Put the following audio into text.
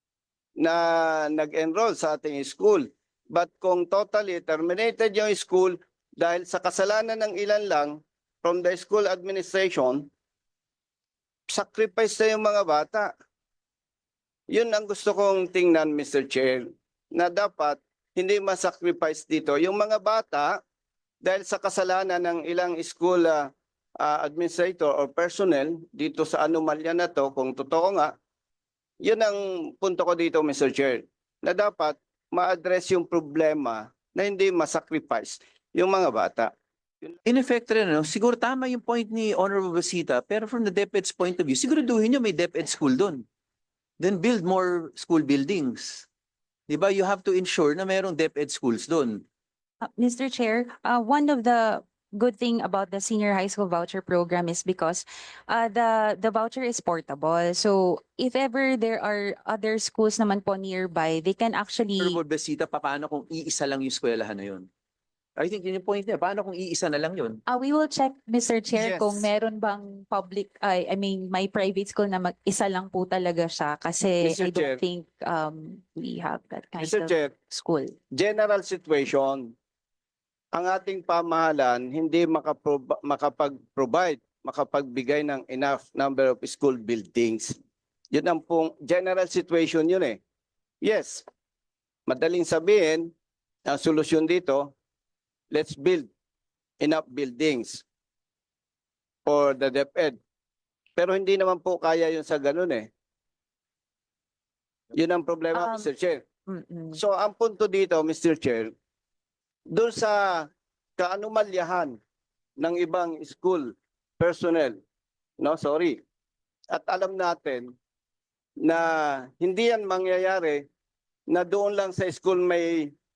na nag-enroll sa ating school. But kung totally terminated yung school dahil sa kasalanan ng ilan lang from the school administration, sacrifice na yung mga bata. Yun ang gusto kong tingnan, Mr. Chair, na dapat hindi masacrifice dito. Yung mga bata, dahil sa kasalanan ng ilang school ah, ah, administrator or personnel dito sa anomalya na to, kung totoo nga, yun ang punto ko dito, Mr. Chair, na dapat ma-address yung problema na hindi masacrifice yung mga bata. In effect rin, ano, siguro tama yung point ni Honorable Basita, pero from the DepEd's point of view, siguraduhin nyo may DepEd school doon. Then build more school buildings. Di ba? You have to ensure na mayroong DepEd schools doon. Uh, Mr. Chair, uh, one of the good thing about the senior high school voucher program is because uh, the the voucher is portable. So if ever there are other schools naman po nearby, they can actually Honorable Basita, paano kung iisa lang yung eskwelahan na yun? I think yun yung point niya. Paano kung iisa na lang yun? uh, we will check, Mr. Chair, kung Yes. meron bang public, I I mean, my private school na mag-isa lang po talaga siya kasi Mr. I don't Chair. think um we have that kind Mr. of Chair, school. general situation, ang ating pamahalan hindi makaprob- makapag-provide, makapagbigay ng enough number of school buildings. Yun ang pong general situation yun eh. Yes, madaling sabihin, ang solusyon dito, let's build enough buildings for the DepEd. Pero hindi naman po kaya yun sa ganun eh. Yun ang problema, Um, Mr. Chair. Mm-mm. So ang punto dito, Mr. Chair, doon sa kaanumalyahan ng ibang school personnel, no, sorry. At alam natin na hindi yan mangyayari na doon lang sa school may